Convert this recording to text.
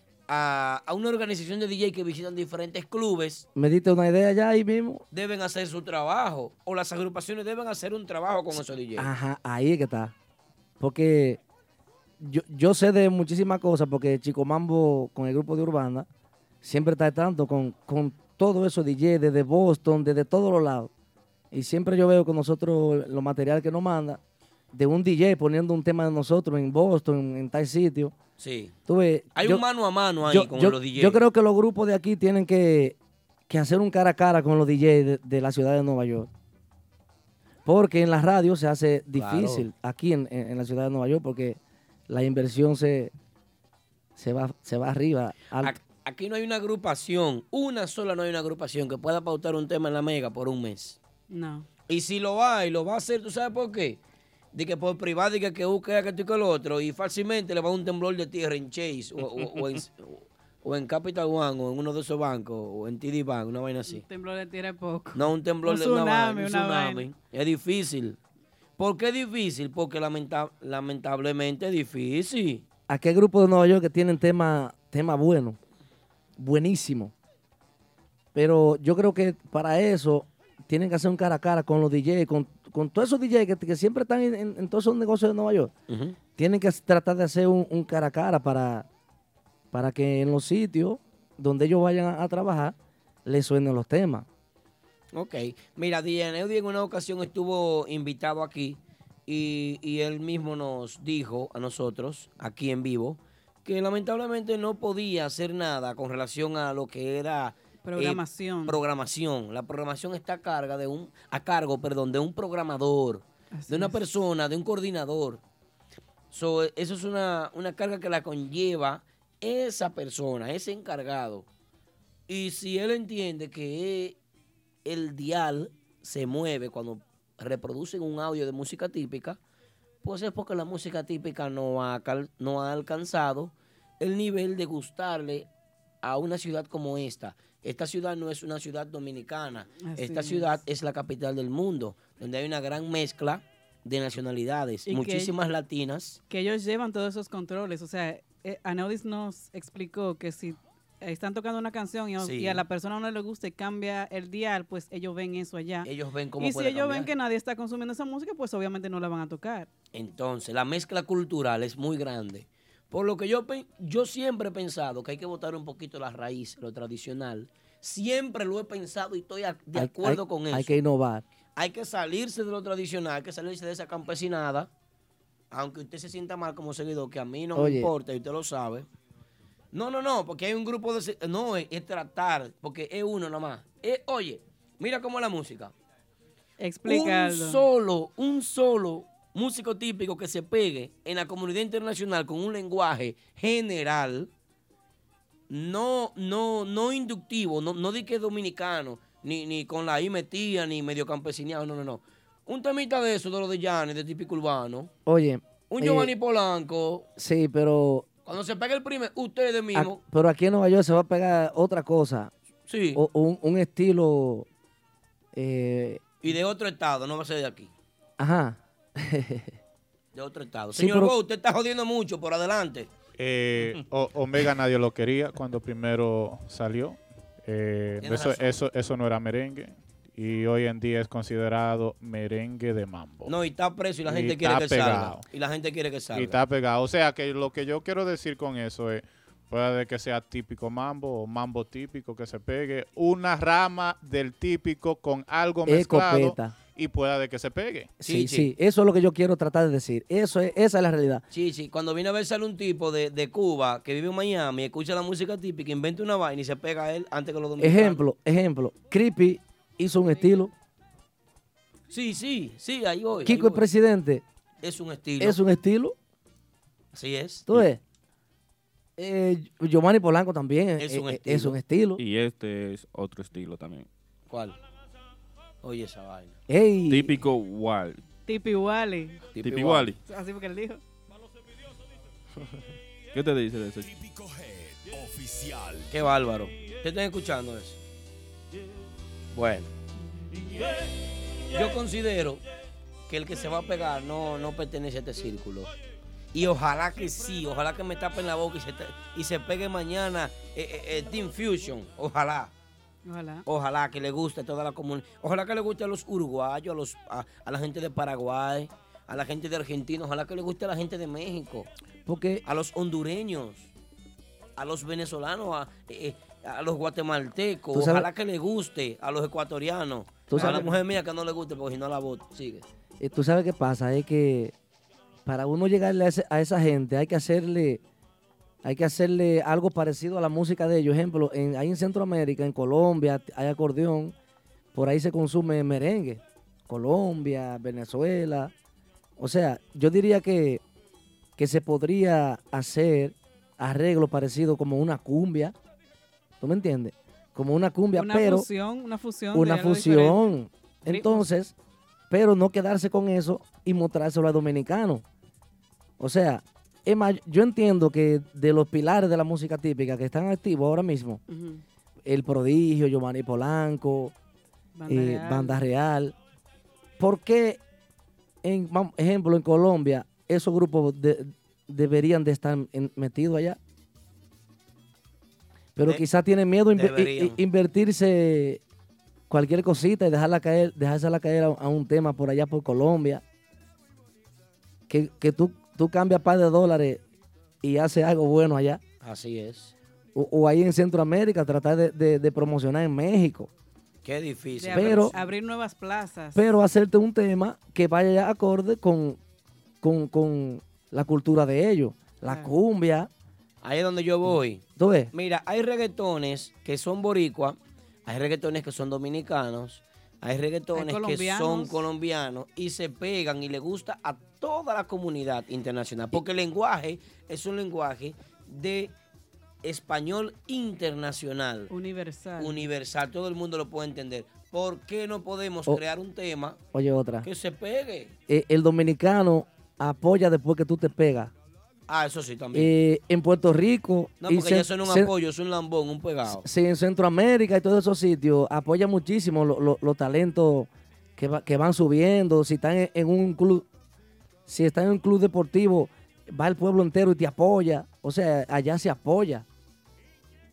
a, a una organización de DJ que visitan diferentes clubes, Me diste una idea ya ahí mismo. deben hacer su trabajo. O las agrupaciones deben hacer un trabajo con esos DJs. Ajá, ahí es que está. Porque yo, yo sé de muchísimas cosas, porque Chico Mambo con el grupo de Urbana siempre está al tanto con, con todo eso DJ, desde Boston, desde todos los lados. Y siempre yo veo con nosotros lo material que nos manda, de un DJ poniendo un tema de nosotros en Boston, en, tal sitio. Sí. Tú ves, Hay yo- un mano a mano ahí yo, con yo- los DJs. yo creo que los grupos de aquí tienen que, que hacer un cara a cara con los DJs de, de la ciudad de Nueva York. Porque en la radio se hace Claro. difícil aquí en, en- en la ciudad de Nueva York porque la inversión se, se, va, se va arriba. al- Ac- Aquí no hay una agrupación, una sola no hay una agrupación que pueda pautar un tema en la mega por un mes. No. Y si lo va y lo va a hacer, ¿tú sabes por qué? De que por privado, de que, que busque a que tú y que el otro, y fácilmente le va un temblor de tierra en Chase o, o- o en, o en Capital One o en uno de esos bancos o en TD Bank, una vaina así. Temblor de tierra es poco. No, un temblor Un de una vaina, tsunami, un una tsunami. vaina. Es difícil. ¿Por qué es difícil? Porque lamenta- lamentablemente es difícil. Aquí hay grupos de Nueva York que tienen tema, tema bueno, buenísimo. Pero yo creo que para eso tienen que hacer un cara a cara con los DJs, con, con todos esos DJs que, que siempre están en, en- en todos esos negocios de Nueva York. tienen que tratar de hacer un, un cara a cara para, para que en los sitios donde ellos vayan a, a trabajar les suenen los temas. Ok. Mira, Dianeudi en una ocasión estuvo invitado aquí y, y él mismo nos dijo a nosotros, aquí en vivo, que lamentablemente no podía hacer nada con relación a lo que era eh, Programación. programación. La programación está a carga de un, a cargo, perdón, de un programador, de una persona, de un coordinador. So, eh, eso es una, una carga que la conlleva esa persona, ese encargado. Y si él entiende que eh, el dial se mueve cuando reproducen un audio de música típica, pues es porque la música típica no ha, cal- no ha alcanzado el nivel de gustarle a una ciudad como esta. Esta ciudad no es una ciudad dominicana, Así esta es. ciudad es la capital del mundo, donde hay una gran mezcla de nacionalidades, Y que- muchísimas latinas. que ellos llevan todos esos controles. O sea, eh, Anaudis nos explicó que si eh, están tocando una canción y, a- Sí. y a la persona no le gusta y cambia el dial, pues ellos ven eso allá. Ellos ven cómo Y si puede ellos cambiar. ven que nadie está consumiendo esa música, pues obviamente no la van a tocar. Entonces, la mezcla cultural es muy grande. Por lo que yo, pe- yo siempre he pensado que hay que botar un poquito las raíces, lo tradicional. Siempre lo he pensado y estoy a- de Hay- acuerdo hay- con eso. Hay que innovar. Hay que salirse de lo tradicional, hay que salirse de esa campesinada. Aunque usted se sienta mal como seguidor, que a mí no me Oye. importa y usted lo sabe. No, no, no, porque hay un grupo de... se- No, es, es tratar, porque es uno nomás. Es- oye, mira cómo es la música. Explícalo. Un solo, un solo músico típico que se pegue en la comunidad internacional con un lenguaje general, no, no, no inductivo, no, no di que es dominicano, ni, ni con la I metida, ni medio campesineado, no, no, no. Un temita de eso, de los de Yanes, de típico urbano. Oye, Un eh, Giovanni Polanco. sí, pero, Cuando se pegue el primer, ustedes mismos. a- pero aquí en Nueva York se va a pegar otra cosa. Sí. O, o un, un estilo... eh, Y de otro estado, no va a ser de aquí. ajá. De otro estado. Sí, Señor pero- Bo, usted está jodiendo mucho, por adelante. Eh, o- Omega nadie lo quería cuando primero salió. Eh, Tienes eso, razón. eso, eso no era merengue. Y hoy en día es considerado merengue de mambo. No, y está preso y la Y gente quiere está que salga. pegado. Y la gente quiere que salga. Y está pegado. O sea, que lo que yo quiero decir con eso es, puede que sea típico mambo o mambo típico que se pegue, una rama del típico con algo mezclado Escopeta. y pueda de que se pegue. Sí, sí, eso es lo que yo quiero tratar de decir. Eso es, esa es la realidad. Sí, sí. Cuando viene a ver sale un tipo de, de Cuba que vive en Miami, escucha la música típica, inventa una vaina y se pega a él antes que los dominicanos. Ejemplo, ejemplo. Creepy hizo un estilo. Sí, sí, sí, ahí voy. ahí Kiko el voy. presidente Es un estilo. es un estilo. Así es. Tú ves. Eh, Giovanni Polanco también eh, eh, Es es un un, estilo. estilo. Y este es otro estilo también. ¿Cuál? Oye, esa vaina. Ey. Típico wild. Tipi Wally. Tipi Tipi Wally. Así porque él dijo. ¿Qué te dice de eso? Oficial. Qué bárbaro. ¿Ustedes están escuchando eso? Bueno. Yo considero que el que se va a pegar no, no pertenece a este círculo. Y ojalá que sí, ojalá que me tapen la boca y se, te- y se pegue mañana eh, eh, eh, Team Fusion. Ojalá. Ojalá. Ojalá que le guste a toda la comunidad. Ojalá que le guste a los uruguayos, a, los, a, a la gente de Paraguay, a la gente de Argentina. Ojalá que le guste a la gente de México, Porque a los hondureños, a los venezolanos, a, eh, eh, a los guatemaltecos. Tú sabes- Ojalá que le guste a los ecuatorianos. Tú a la sabes- mujer mía que no le guste porque si no la voto. Sigue. Eh, tú sabes qué pasa, es que para uno llegarle a, ese- a esa gente hay que hacerle hay que hacerle algo parecido a la música de ellos. Ejemplo, en, ahí en Centroamérica, en Colombia hay acordeón, por ahí se consume merengue. Colombia, Venezuela. O sea, yo diría que, que se podría hacer arreglo parecido como una cumbia. ¿Tú me entiendes? Como una cumbia, Una pero fusión, una fusión. una de algo fusión. diferente. Entonces, pero no quedarse con eso y mostrárselo a dominicanos. O sea, es más, yo entiendo que de los pilares de la música típica que están activos ahora mismo, Ujú. El Prodigio, Giovanni Polanco, Banda eh, Real. Banda Real, ¿por qué, en, vam- ejemplo, en Colombia, esos grupos de- deberían de estar en- metidos allá? Pero De- quizás tienen miedo inve- i- i- deberían. invertirse cualquier cosita y dejarla caer, dejársela caer a, a un tema por allá por Colombia. Que, que tú, tú cambias par de dólares y haces algo bueno allá. Así es. O, o ahí en Centroamérica, tratar de, de- de promocionar en México. Qué De difícil. abrir- Pero- abrir nuevas plazas. Pero hacerte un tema que vaya ya acorde con, con, con la cultura de ellos. La Claro. cumbia. Ahí es donde yo voy. ¿Tú ves? Mira, hay reggaetones que son boricua, hay reggaetones que son dominicanos, hay Hay reggaetones que son colombianos. colombianos y se pegan y le gusta a toda la comunidad internacional. Porque el lenguaje es un lenguaje de español internacional, Universal. universal, todo el mundo lo puede entender. ¿Por qué no podemos O- crear un tema Oye, otra. que se pegue? Eh, el dominicano apoya después que tú te pegas. Ah, eso sí también. Eh, en Puerto Rico. no, y porque cen- ya son un cen- apoyo, es un lambón, un pegado. Sí, en Centroamérica y todos esos sitios apoya muchísimo lo- lo- los talentos que, va- que van subiendo. Si están en, en un club, si están en un club deportivo, va el pueblo entero y te apoya. O sea, allá se apoya.